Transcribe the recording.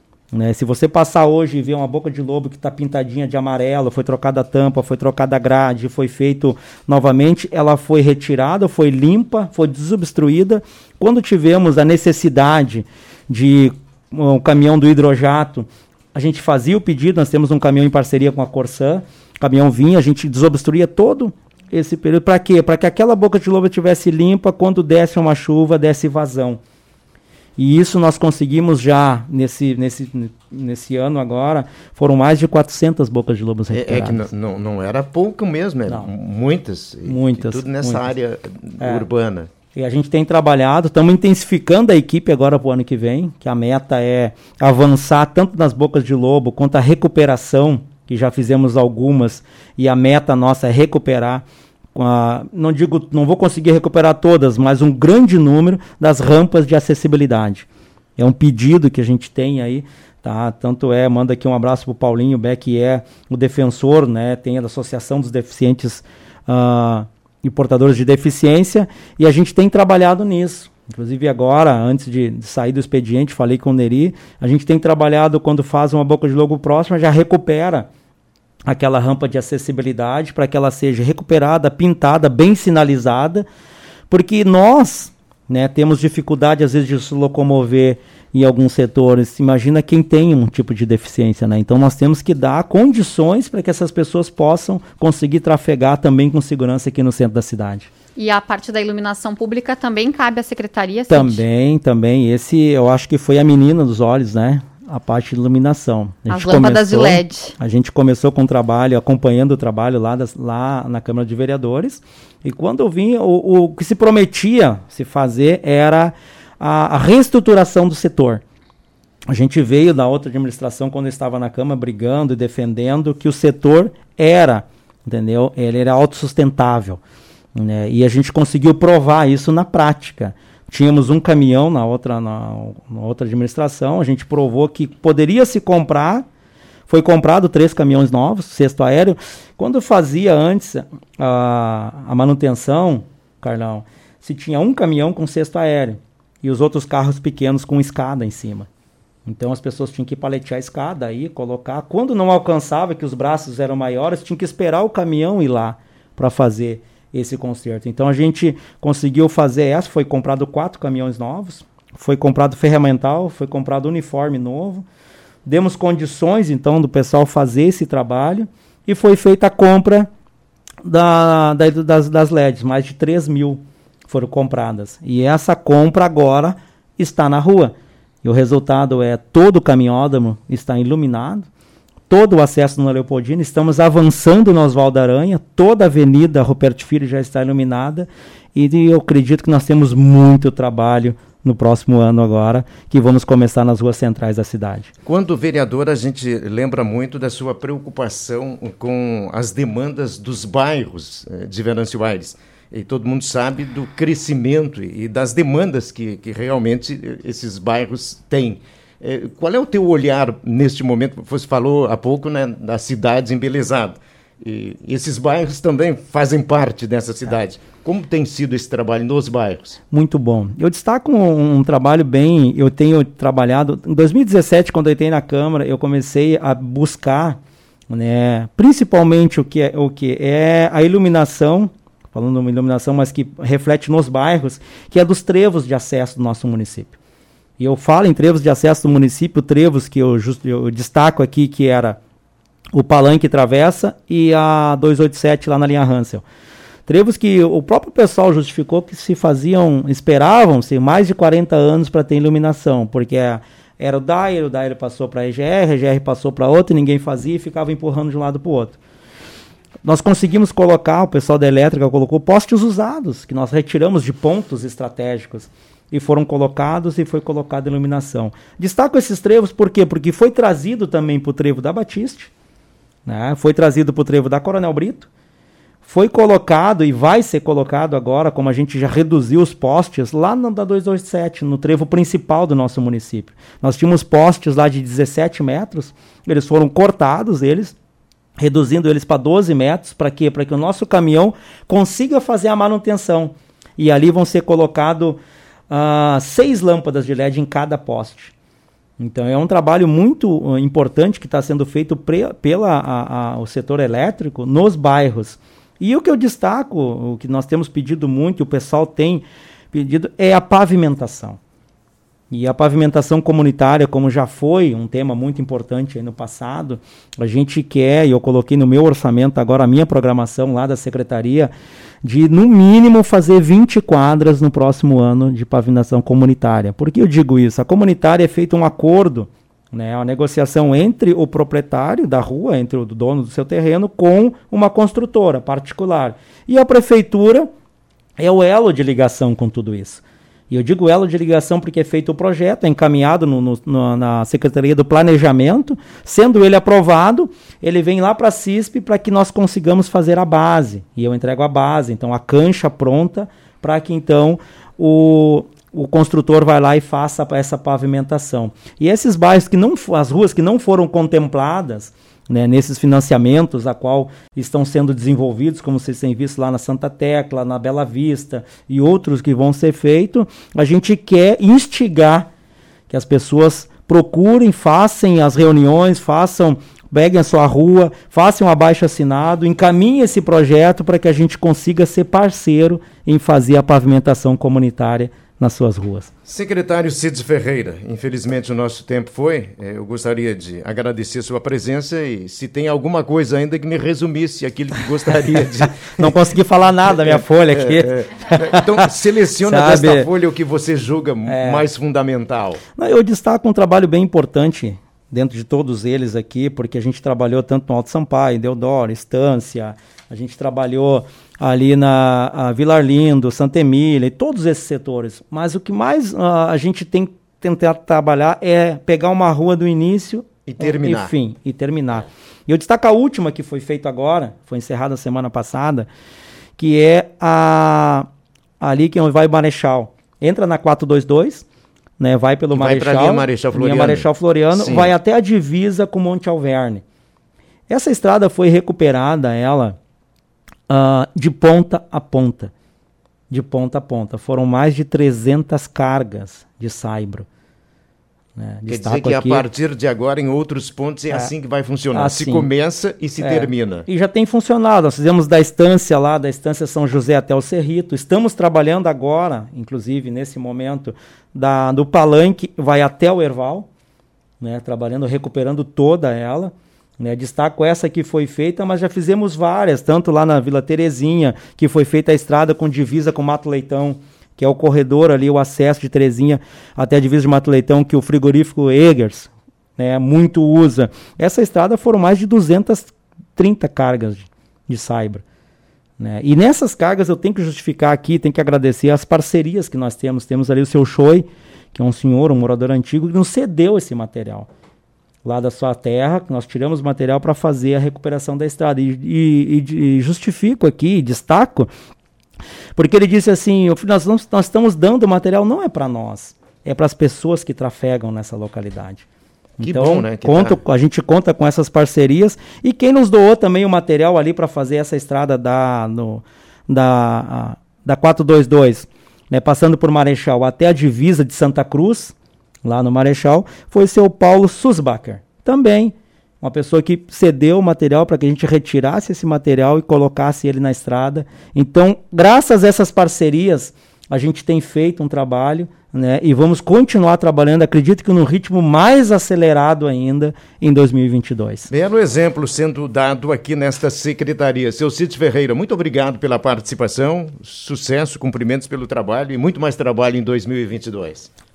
Né? Se você passar hoje e ver uma boca de lobo que está pintadinha de amarelo, foi trocada a tampa, foi trocada a grade, foi feito novamente, ela foi retirada, foi limpa, foi desobstruída. Quando tivemos a necessidade de um caminhão do hidrojato, a gente fazia o pedido, nós temos um caminhão em parceria com a Corsan, o caminhão vinha, a gente desobstruía todo esse período. Para quê? Para que aquela boca de lobo estivesse limpa quando desse uma chuva, desse vazão. E isso nós conseguimos já nesse, nesse, nesse ano agora, foram mais de 400 bocas de lobos recuperadas. É, é que não, não era pouco mesmo, é muitas. Muitas. tudo nessa muitas. área é. urbana. E a gente tem trabalhado, estamos intensificando a equipe agora para o ano que vem, que a meta é avançar tanto nas bocas de lobo quanto a recuperação, que já fizemos algumas, e a meta nossa é recuperar não digo, não vou conseguir recuperar todas, mas um grande número das rampas de acessibilidade. É um pedido que a gente tem aí, tá? Tanto é, manda aqui um abraço para o Paulinho Beck, é o defensor, né? Tem a Associação dos Deficientes uh, e Portadores de Deficiência, e a gente tem trabalhado nisso. Inclusive agora, antes de, sair do expediente, falei com o Neri, a gente tem trabalhado quando faz uma boca de logo próxima, já recupera aquela rampa de acessibilidade para que ela seja recuperada, pintada, bem sinalizada, porque nós né, temos dificuldade às vezes de se locomover em alguns setores. Imagina quem tem um tipo de deficiência, né? Então nós temos que dar condições para que essas pessoas possam conseguir trafegar também com segurança aqui no centro da cidade. E a parte da iluminação pública também cabe à secretaria? Também, também. Esse eu acho que foi a menina dos olhos, né? a parte de iluminação. A As lâmpadas começou, de LED. A gente começou com o trabalho, acompanhando o trabalho lá, das, lá na Câmara de Vereadores. E quando eu vim, o, o que se prometia se fazer era a, a, reestruturação do setor. A gente veio da outra administração, quando eu estava na Câmara, brigando e defendendo que o setor era, entendeu? Ele era autossustentável. Né? E a gente conseguiu provar isso na prática. Tínhamos um caminhão na outra, na, na outra administração, a gente provou que poderia se comprar, foi comprado três caminhões novos, cesto aéreo. Quando fazia antes a, a manutenção, Carlão, se tinha um caminhão com cesto aéreo e os outros carros pequenos com escada em cima. Então as pessoas tinham que paletear a escada aí, colocar. Quando não alcançava, que os braços eram maiores, tinha que esperar o caminhão ir lá para fazer esse conserto. Então a gente conseguiu fazer essa, foi comprado quatro caminhões novos, foi comprado ferramental, foi comprado uniforme novo, demos condições então do pessoal fazer esse trabalho e foi feita a compra da, da das, das LEDs, mais de 3 mil foram compradas. E essa compra agora está na rua. E o resultado é todo o caminhódromo está iluminado, todo o acesso na Leopoldina. Estamos avançando no Oswaldo Aranha, toda a avenida Roberto Filho já está iluminada e eu acredito que nós temos muito trabalho no próximo ano agora, que vamos começar nas ruas centrais da cidade. Quando vereador, a gente lembra muito da sua preocupação com as demandas dos bairros eh, de Venâncio Aires. E todo mundo sabe do crescimento e das demandas que, que realmente eh, esses bairros têm. É, qual é o teu olhar neste momento? Você falou há pouco né, das cidades embelezadas. E esses bairros também fazem parte dessa cidade. Como tem sido esse trabalho nos bairros? Muito bom. Eu destaco um, um, trabalho bem. Eu tenho trabalhado. Em 2017, quando eu entrei na Câmara, eu comecei a buscar, né, principalmente o que é, o que é a iluminação, falando uma iluminação, mas que reflete nos bairros, que é dos trevos de acesso do nosso município. E eu falo em trevos de acesso do município, trevos que eu, eu destaco aqui, que era o Palanque Travessa e a 287 lá na linha Hansel. Trevos que o próprio pessoal justificou que se faziam, esperavam-se mais de 40 anos para ter iluminação, porque era o Dair, o Dair passou para a EGR, a EGR passou para outra, ninguém fazia e ficava empurrando de um lado para o outro. Nós conseguimos colocar, o pessoal da elétrica colocou postes usados, que nós retiramos de pontos estratégicos e foram colocados e foi colocada iluminação. Destaco esses trevos por quê? Porque foi trazido também para o trevo da Batiste, né? foi trazido para o trevo da Coronel Brito, foi colocado e vai ser colocado agora, como a gente já reduziu os postes, lá no da 227, no trevo principal do nosso município. Nós tínhamos postes lá de 17 metros, eles foram cortados, eles, reduzindo eles para 12 metros, para quê? Para que o nosso caminhão consiga fazer a manutenção. E ali vão ser colocados uh, seis lâmpadas de LED em cada poste. Então é um trabalho muito uh, importante que está sendo feito pela a, a, o setor elétrico nos bairros. E o que eu destaco, o que nós temos pedido muito, o pessoal tem pedido, é a pavimentação. E a pavimentação comunitária, como já foi um tema muito importante no passado, a gente quer, e eu coloquei no meu orçamento agora a minha programação lá da secretaria, de no mínimo fazer 20 quadras no próximo ano de pavimentação comunitária. Por que eu digo isso? A comunitária é feito um acordo, né, uma negociação entre o proprietário da rua, entre o dono do seu terreno, com uma construtora particular. E a prefeitura é o elo de ligação com tudo isso. E eu digo elo de ligação porque é feito o projeto, é encaminhado no, no, na Secretaria do Planejamento, sendo ele aprovado, ele vem lá para a CISP para que nós consigamos fazer a base. E eu entrego a base, então a cancha pronta para que então o, o construtor vai lá e faça essa pavimentação. E esses bairros que não, as ruas que não foram contempladas, né, nesses financiamentos a qual estão sendo desenvolvidos, como vocês têm visto lá na Santa Tecla, na Bela Vista e outros que vão ser feitos, a gente quer instigar que as pessoas procurem, façam as reuniões, façam, peguem a sua rua, façam um abaixo assinado, encaminhem esse projeto para que a gente consiga ser parceiro em fazer a pavimentação comunitária nas suas ruas. Secretário Cides Ferreira, infelizmente o nosso tempo foi. É, eu gostaria de agradecer sua presença e se tem alguma coisa ainda que me resumisse aquilo que gostaria de. Não consegui falar nada, minha é, folha aqui. É, é. Então, seleciona desta folha o que você julga é. mais fundamental. Eu destaco um trabalho bem importante dentro de todos eles aqui, porque a gente trabalhou tanto no Alto Sampaio, Deodoro, Estância, a gente trabalhou ali na Vila Arlindo, Santa Emília e todos esses setores. Mas o que mais uh, a gente tem que tentar trabalhar é pegar uma rua do início e terminar. E fim, e terminar. E eu destaco a última que foi feita agora, foi encerrada semana passada, que é a ali que vai Marechal. Entra na 422, né, vai pelo e Marechal, vai linha Marechal Floriano, linha Marechal Floriano vai até a divisa com Monte Alverne. Essa estrada foi recuperada, ela uh, de ponta a ponta. De ponta a ponta. Foram mais de 300 cargas de saibro. Né? Quer dizer que aqui, a partir de agora, em outros pontos, é, é assim que vai funcionar. Assim, se começa e se é, termina. E já tem funcionado. Nós fizemos da estância lá, da estância São José até o Cerrito. Estamos trabalhando agora, inclusive nesse momento, da, do palanque, vai até o Erval, né? trabalhando, recuperando toda ela. Né, destaco essa que foi feita, mas já fizemos várias, tanto lá na Vila Terezinha, que foi feita a estrada com divisa com Mato Leitão, que é o corredor ali, o acesso de Terezinha até a divisa de Mato Leitão, que o frigorífico Egers né, muito usa. Essa estrada foram mais de 230 cargas de, de Saibra. Né? E nessas cargas eu tenho que justificar aqui, tenho que agradecer as parcerias que nós temos. Temos ali o seu Choi, que é um senhor, um morador antigo, que nos cedeu esse material lá da sua terra, nós tiramos material para fazer a recuperação da estrada. E, e, e, justifico aqui, destaco, porque ele disse assim: nós, nós estamos dando material não é para nós, é para as pessoas que trafegam nessa localidade. Que então, bom, né? conto, tá... a gente conta com essas parcerias e quem nos doou também o material ali para fazer essa estrada da, no, da, da 422, né, passando por Marechal até a divisa de Santa Cruz, lá no Marechal, foi seu Paulo Susbacher. Também uma pessoa que cedeu o material para que a gente retirasse esse material e colocasse ele na estrada. Então, graças a essas parcerias, a gente tem feito um trabalho né, e vamos continuar trabalhando, acredito que num ritmo mais acelerado ainda em 2022. Belo exemplo sendo dado aqui nesta secretaria. Seu Cid Ferreira, muito obrigado pela participação, sucesso, cumprimentos pelo trabalho e muito mais trabalho em 2022.